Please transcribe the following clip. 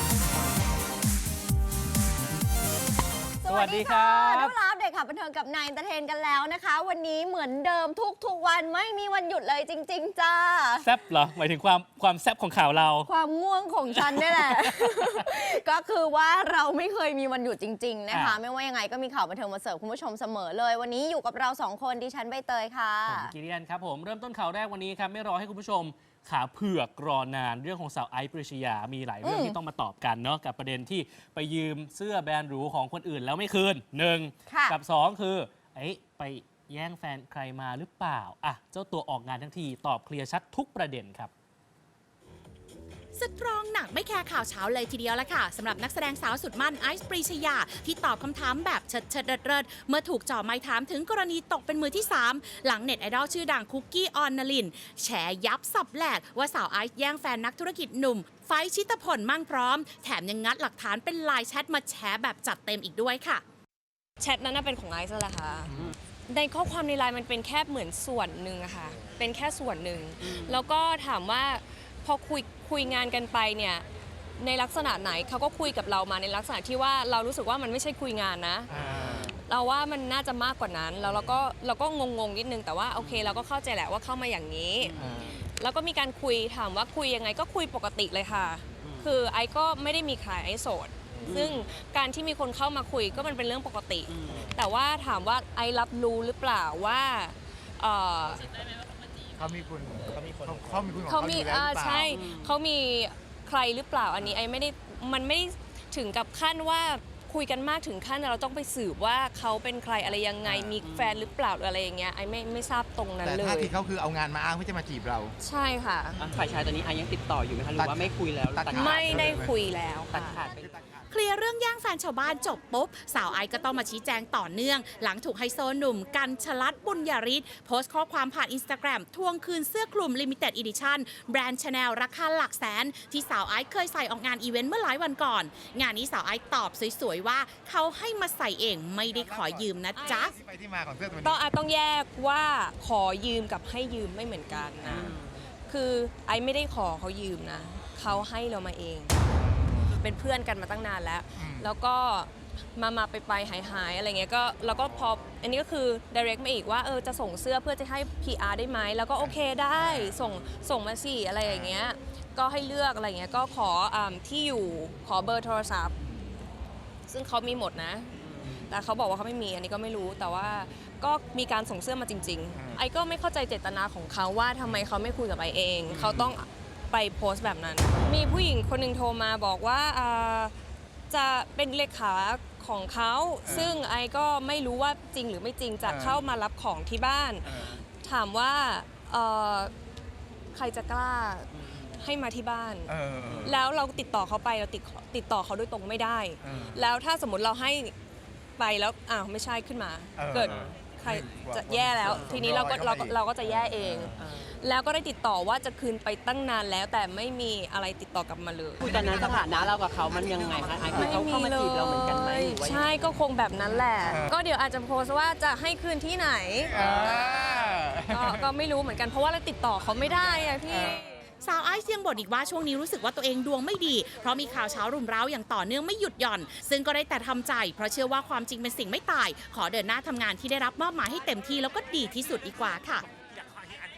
วัสดีครับได้เวลาอัปเดตข่าวบันเทิงกับนายเอนเตอร์เทนกันแล้วนะคะ วันนี้เหมือนเดิมทุกๆวันไม่มีวันหยุดเลยจริง ๆ จ้า แซบเหรอ หมายถึงความความแซบของข่าวเรา ความง่วงของฉันนี่แหละ ก็คือว่าเราไม่เคยมีวันหยุดจริง ๆ นะคะ อะ ไม่ว่ายังไงก็มีข่าวบันเทิงมาเสิร์ฟคุณผู้ชมเสมอเลย วันนี้อยู่กับเราสองคนดิฉันใบเตยค่ะ ผมกิริยันครับผมเริ่มต้นข่าวแรกวันนี้ครับไม่รอให้คุณผู้ชม ขาเผือกรอนานเรื่องของสาวไอซ์ปริชยา มีหลายเรื่องอืมที่ต้องมาตอบกันเนาะกับประเด็นที่ไปยืมเสื้อแบรนด์หรูของคนอื่นแล้วไม่คืนหนึ่งค่ะ กับสองคือเอ้ยไปแย่งแฟนใครมาหรือเปล่าอะเจ้าตัวออกงานทั้งทีตอบเคลียร์ชัดทุกประเด็นครับ สตรองหนักไม่แคร์ข่าวเช้าเลยทีเดียวละค่ะสำหรับนักแสดงสาวสุดมั่นไอซ์ปรีชยา ที่ตอบคำถามแบบเฉิดเฉิดเริดเริดเมื่อถูกจ่อไม้ถามถึงกรณีตกเป็นมือที่ 3 หลังเน็ตไอดอลชื่อดังคุกกี้ออนนลิน แฉยับสับแหลกว่าสาวไอซ์แย่งแฟนนักธุรกิจหนุ่มไฟท์ชิตพลมั่งพร้อม แถมยังงัดหลักฐานเป็นไลน์แชทมาแฉแบบจัดเต็มอีกด้วยค่ะแชทนั้นน่ะเป็นของไอซ์นั่นแหละค่ะในข้อความในไลน์มันเป็นแค่เหมือนส่วนหนึ่งอะค่ะ เป็นแค่ส่วนหนึ่ง แล้วก็ถามว่าพอคุย คุยงานกันไปเนี่ยในลักษณะไหนเขาก็คุยกับเรามาในลักษณะที่ว่าเรารู้สึกว่ามันไม่ใช่คุยงานนะ เราว่ามันน่าจะมากกว่านั้นแล้วเราก็เราก็งงๆนิดนึงแต่ว่าโอเคเราก็เข้าใจแหละว่าเข้ามาอย่างนี้ แล้วก็มีการคุยถามว่าคุยยังไงก็คุยปกติเลยค่ะ คือไอซ์ก็ไม่ได้มีใครไอซ์โสด ซึ่งการที่มีคนเข้ามาคุยก็มันเป็นเรื่องปกติ แต่ว่าถามว่าไอซ์รับรู้หรือเปล่าว่าเอ่อ เขามีคุณเขามีคนเขามีคุณของเขาเขามีอยู่แล้วอ่าหรือเปล่าใช่เขามีใครหรือเปล่าอันนี้ไอไม่ได้มันไม่ได้ถึงกับขั้นว่าคุยกันมากถึงขั้นเราต้องไปสืบว่าเขาเป็นใครอะไรยังไงมีแฟนหรือเปล่าหรืออะไรอย่างเงี้ยไอไม่ไม่ทราบตรงนั้นแต่เลท่ายทีเขาคือเอางานมาอ้างเพื่อจะมาจีบเรา ใช่ค่ะฝ่ายชายตอนนี้อายังติดต่ออยู่ไหมคะหรือว่าไม่คุยแล้วตัดขาดไม่ได้คุยแล้วตัดค่ะ ขาดไป เคลียร์เรื่องแย่งแฟนชาวบ้านจบปุ๊บ สาวไอซ์ก็ต้องมาชี้แจงต่อเนื่อง หลังถูกไฮโซหนุ่มกันชลัดบุญยริศโพสต์ข้อความผ่านอินสตาแกรมทวงคืนเสื้อคลุม Limited Edition แบรนด์ชาแนลราคาหลักแสน ที่สาวไอซ์เคยใส่ออกงานอีเวนต์เมื่อหลายวันก่อน งานนี้สาวไอซ์ตอบสวยๆว่าเขาให้มาใส่เองไม่ได้ขอยืมนะจ๊ะ ที่ไปที่มาของเสื้อตัวต้อนี้งอาต้องแยกว่าขอยืมกับให้ยืมไม่เหมือนกันนะ คือไอไม่ได้ขอเขายืมนะ เขาให้เรามาเอง เป็นเพื่อนกันมาตั้งนานแล้ว แล้วก็มามาไปไปหายหายอะไรเงี้ยก็แล้วก็พออันนี้ก็คือ direct มาอีกว่าเออจะส่งเสื้อเพื่อจะให้ PR ได้ไหมแล้วก็โอเคได้ส่งส่งมาสิอะไรอย่างเงี้ยก็ให้เลือกอะไรเงี้ยก็ขออำที่อยู่ขอเบอร์โทรศัพท์ ซึ่งเขามีหมดนะ แต่เขาบอกว่าเขาไม่มีอันนี้ก็ไม่รู้แต่ว่าก็มีการส่งเสื้อมาจริง ๆ ไอ้ก็ไม่เข้าใจเจตนาของเขาว่าทำไมเขาไม่คุยกับไอเอง เขาต้อง ไปโพสต์แบบนั้น มีผู้หญิงคนหนึ่งโทรมาบอกว่าอ่าจะเป็นเลขาของเขาซึ่งไอก็ไม่รู้ว่าจริงหรือไม่จริงจะเออเข้ามารับของที่บ้าน ถามว่าเอ่อใครจะกล้าให้มาที่บ้าน เออ แล้วเราติดต่อเขาไปเราติดติดต่อเขาโดยตรงไม่ได้ เออแล้วถ้าสมมติเราให้ไปแล้วอ้าวไม่ใช่ขึ้นมา เออ เกิด ใครจะแย่แล้ว ทีนี้เราก็เราก็เราก็จะแย่เอง แล้วก็ได้ติดต่อว่าจะคืนไปตั้งนานแล้วแต่ไม่มีอะไรติดต่อกลับมาเลย คุยตอนนั้นสถานะเรากับเขามันยังไงคะไอ้คือเขาเข้ามาจีบเราเหมือนกันไหมหรือว่ายังไงใช่ก็คงแบบนั้นแหละเออก็เดี๋ยวอาจจะโพสต์ว่าจะให้คืนที่ไหนเออก็ก็ไม่รู้เหมือนกันเพราะว่าเราติดต่อเขาไม่ได้อะพี่ สาวไอซ์ยังบ่นอีกว่าช่วงนี้รู้สึกว่าตัวเองดวงไม่ดี เพราะมีข่าวเช้ารุมเร้าอย่างต่อเนื่องไม่หยุดหย่อน ซึ่งก็ได้แต่ทำใจ เพราะเชื่อว่าความจริงเป็นสิ่งไม่ตาย ขอเดินหน้าทำงานที่ได้รับมอบหมายให้เต็มที่แล้วก็ดีที่สุดดีกว่าค่ะ